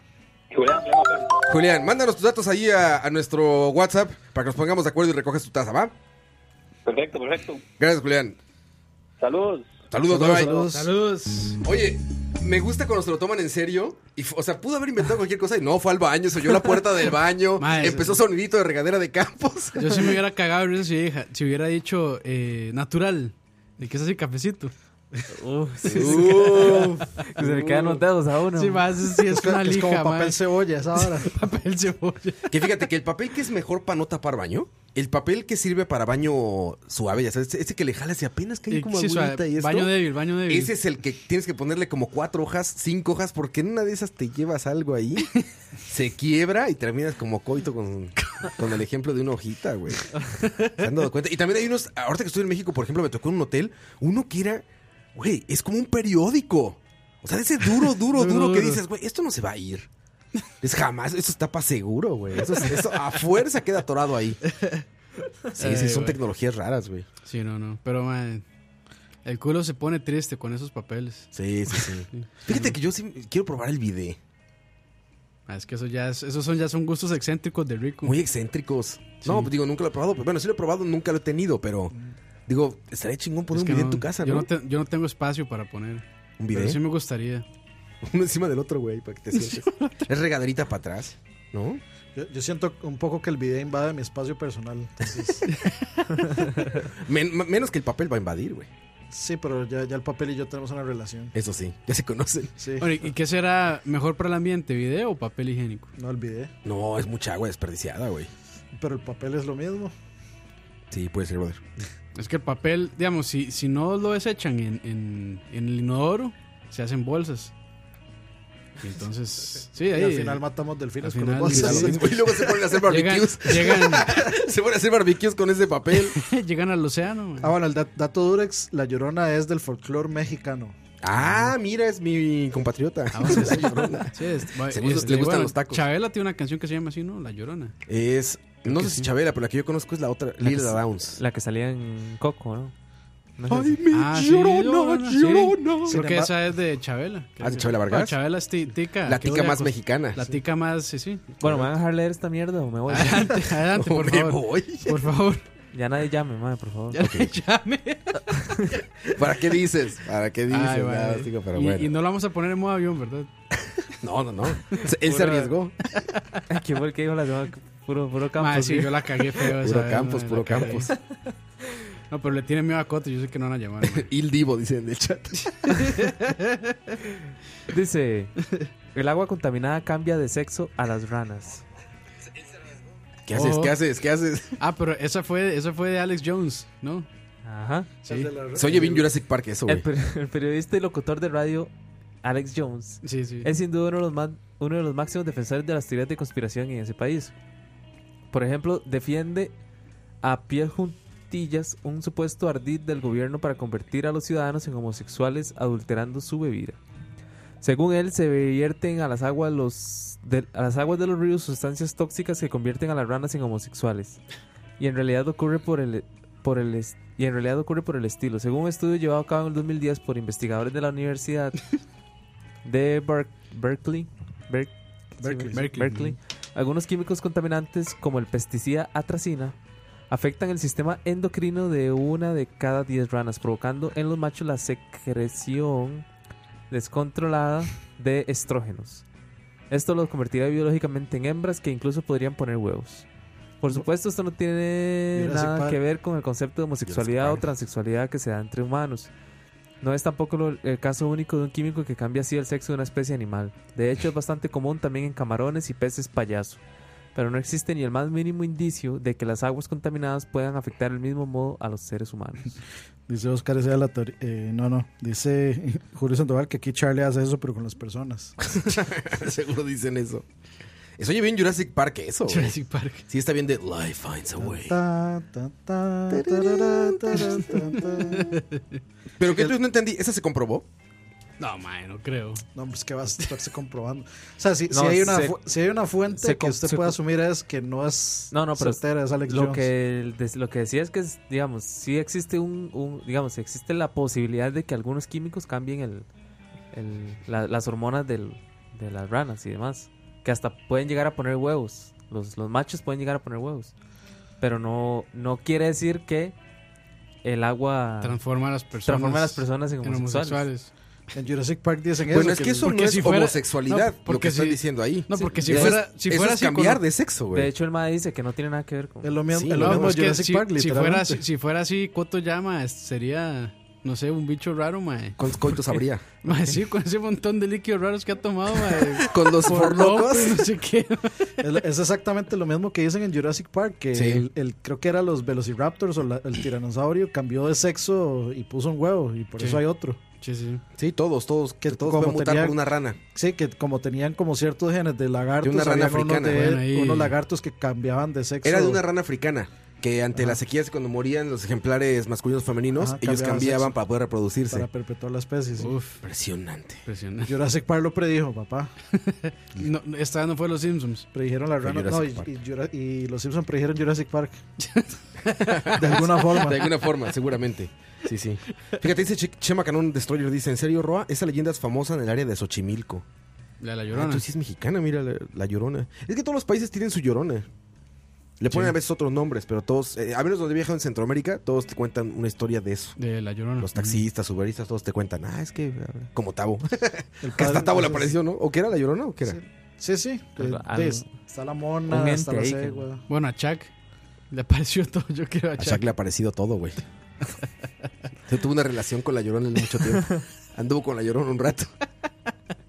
Julián, Julián, mándanos tus datos ahí a, a nuestro WhatsApp para que nos pongamos de acuerdo y recoges tu taza, ¿va? Perfecto, perfecto. Gracias, Julián. Saludos. Saludos, bye. Saludos. Oye, me gusta cuando se lo toman en serio. Y, fu- o sea, pudo haber inventado cualquier cosa y no, fue al baño, se oyó la puerta del baño, Madre, empezó sí. sonidito de regadera de campos. Yo sí me hubiera cagado de risa si, hubiera- si hubiera dicho eh, natural. ¿De qué es así cafecito? Uf. Que se le quedan Uh. los dedos a uno. Sí, más, sí, es una Es lija, como papel ma. cebolla esa hora. papel cebolla. Que fíjate que el papel que es mejor para no tapar baño, el papel que sirve para baño suave, ya sabes, este- este que le jalas y apenas cae Y- como sí, suave. agüita y esto. Baño débil, baño débil. Ese es el que tienes que ponerle como cuatro hojas, cinco hojas, porque en una de esas te llevas algo ahí, se quiebra y terminas como coito con, con el ejemplo de una hojita, güey. ¿Se han dado cuenta? Y también hay unos, ahorita que estoy en México, por ejemplo, me tocó en un hotel, uno que era, güey, es como un periódico. O sea, de ese duro, duro, Duro, duro que duro. dices, güey, esto no se va a ir. Es jamás, eso está para seguro, güey. Eso, es- eso a fuerza queda atorado ahí. Sí, sí, Ay, son güey. tecnologías raras, güey. Sí, no, no. Pero, man, el culo se pone triste con esos papeles. Sí, sí, sí. Fíjate que yo sí quiero probar el video. Ah, Es que eso ya es- esos son, ya son gustos excéntricos de rico. Muy excéntricos. No, pues digo, nunca lo he probado. pero Bueno, sí lo he probado, nunca lo he tenido, pero digo, estaría chingón poner Es un que video en no, tu casa, Yo ¿no? no, te- yo no tengo espacio para poner. ¿Un bidet? Pero sí me gustaría. Uno encima del otro, güey, para que te sientes. es regaderita para atrás, ¿no? Yo, yo siento un poco que el video invade mi espacio personal. Entonces, Men- m- menos que el papel va a invadir, güey. sí, pero ya, ya el papel y yo tenemos una relación. Eso sí, ya se conocen. Sí. Bueno, ¿y- ¿Y qué será mejor para el ambiente, video o papel higiénico? No olvidé. No, es mucha agua desperdiciada, güey. Pero el papel es lo mismo. Sí, puede ser, brother. Es que el papel, digamos, si, si no lo desechan en, en, en el inodoro, se hacen bolsas. Y entonces, sí, ahí. y al final matamos delfines al con los final- bolsas. Sí, Y luego se ponen a hacer barbecues. Llegan, se ponen a hacer barbecues con ese papel. llegan, llegan al océano. man. Ah, bueno, el dat- dato Durex, la llorona es del folclore mexicano. Ah, mira, es mi compatriota. Ah, La llorona. Sí, es- va- Según este, le gustan bueno, los tacos. Chabela tiene una canción que se llama así, ¿no? La Llorona. Es. No que sé si sí. Chabela, pero la que yo conozco es la otra, La que Lila s- Downs. La que salía en Coco, ¿no? No es Ay, esa. mi Ah, sí, llorona, Llorona, sí. llorona. Sin Creo que emba- esa es de Chabela. Ah, ¿de Chabela Vargas? No, Chabela es ti- tica. La que tica voy a más acos- mexicana. La tica más, sí, sí. Bueno, ¿me van a dejar leer esta mierda o me voy? Adelante, adelante, Oh, por me favor. voy. Por favor, ya nadie llame, madre, por favor. ya le llame. ¿Para qué dices? ¿Para qué dices? Ay, Nada, madre. digo, pero y, bueno. y no lo vamos a poner en modo avión, ¿verdad? No, no, no. Se- Él se Pura- arriesgó. ¿Quién fue el que dijo la semana? Puro, puro campo. Madre, sí, yo la cagué feo. esa Puro vez, Campos, madre, puro la cagué. Campos. No, pero le tiene miedo a Coto, yo sé que no van a llamar. madre. Il Divo, dicen en el chat. Dice, el agua contaminada cambia de sexo a las ranas. ¿Qué haces? Oh. ¿Qué haces? ¿Qué haces? Ah, pero esa fue, esa fue de Alex Jones, ¿no? Ajá. Sí, Se oye bien Jurassic Park eso, El, güey. per- el periodista y locutor de radio Alex Jones sí, sí. es sin duda uno de los, ma- uno de los máximos defensores de las teorías de conspiración en ese país. Por ejemplo, defiende a pies juntillas un supuesto ardid del gobierno para convertir a los ciudadanos en homosexuales adulterando su bebida. Según él, se vierten a las aguas, los de, a las aguas de los ríos sustancias tóxicas que convierten a las ranas en homosexuales. Y en realidad ocurre por el, por el est- y en realidad ocurre por el estilo. Según un estudio llevado a cabo en el 2010 por investigadores de la Universidad de Ber- Berkeley, Ber- sí, Berkeley. Berkeley, algunos químicos contaminantes como el pesticida atracina afectan el sistema endocrino de una de cada 10 ranas, provocando en los machos la secreción descontrolada de estrógenos. Esto los convertirá biológicamente en hembras que incluso podrían poner huevos. Por supuesto, esto no tiene Jurassic nada Park. que ver con el concepto de homosexualidad o transexualidad que se da entre humanos. No es tampoco lo- el caso único de un químico que cambia así el sexo de una especie animal. De hecho, es bastante común también en camarones y peces payaso. Pero no existe ni el más mínimo indicio de que las aguas contaminadas puedan afectar del mismo modo a los seres humanos. Dice Oscar ese de la teoría. eh, no, no. Dice Julio Sandoval que aquí Charlie hace eso, pero con las personas. Seguro dicen eso. Eso oye bien Jurassic Park eso. güey. Jurassic Park. Sí, está bien de Life Finds a Way. Ah, Ta, ta, ta, tarara, tarara, ta, ta. Pero que entonces no entendí, ¿esa se comprobó? No, mae, no creo. No, pues que vas a estarse comprobando. O sea, si, No, si hay, una se- fu- si hay una fuente se que com- usted se puede com- asumir es que no es No, no, pero certera esa elección. lo que el des- lo que decía es que es, digamos, sí existe un, un- digamos, sí existe la posibilidad de que algunos químicos cambien el, el- la- las hormonas del- de las ranas y demás, que hasta pueden llegar a poner huevos. Los, los machos pueden llegar a poner huevos. Pero no no quiere decir que el agua Transforma a las personas transforma a las personas en en homosexuales. homosexuales. En Jurassic Park dicen Bueno, eso, es que eso porque no es si fuera- no, homosexualidad, lo porque que están si- diciendo ahí. no, porque si Eso es- fuera- si eso fuera es así con- cambiar de sexo, güey. De hecho, el MAE dice que no tiene nada que ver con... Es lo mismo- es lo No, mismo es que Jurassic si, Park, si fuera, literalmente. así- si fuera así, Coto Llama es- sería, no sé, un bicho raro, mae. Con coito sabría. Mae, sí, con ese montón de líquidos raros que ha tomado, mae. Con los Por forlocos. loco y no sé qué. Es, es exactamente lo mismo que dicen en Jurassic Park, que Sí. el, el- creo que era los Velociraptors o la- el tiranosaurio cambió de sexo y puso un huevo y por Sí. eso hay otro. Sí, sí. Sí, todos, todos, que todos pueden mutar por una rana. Sí, que como tenían como ciertos genes de lagartos, De una rana habían unos africana. de- Bueno, ahí- unos lagartos que cambiaban de sexo. Era de una rana africana que ante las sequías cuando morían los ejemplares masculinos femeninos, Ajá, ellos cambiaban cambiaban sexo. para poder reproducirse. para perpetuar la especie. sí. Impresionante. Impresionante. Jurassic Park lo predijo, papá. No, esta no fue los Simpsons. Predijeron la Fue rana. No, y, Jurassic y Jura- y los Simpsons predijeron Jurassic Park. de alguna forma. De alguna forma, seguramente. Sí, sí. Fíjate, dice Che- Chema Canón Destroyer, dice, ¿en serio, Roa? Esa leyenda es famosa en el área de Xochimilco. La, la Ah, llorona. entonces sí es mexicana, mira, la, la llorona. Es que todos los países tienen su llorona. Le ponen Sí. a veces otros nombres, pero todos, eh, a menos donde viajan en Centroamérica, todos te cuentan una historia de eso. De la llorona. Los taxistas, uberistas, todos te cuentan, ah, es que, como Tabo. que padre- hasta Tabo le apareció, ¿no? ¿O que era la llorona o qué era? Sí, sí. Algo- Eh, algo- es- está la mona, está la cegua. Bueno, a Chuck le apareció todo. Yo quiero a A Chuck. Shaq le ha parecido todo, güey. Se tuvo una relación con la llorona en mucho tiempo. Anduvo con la llorona un rato.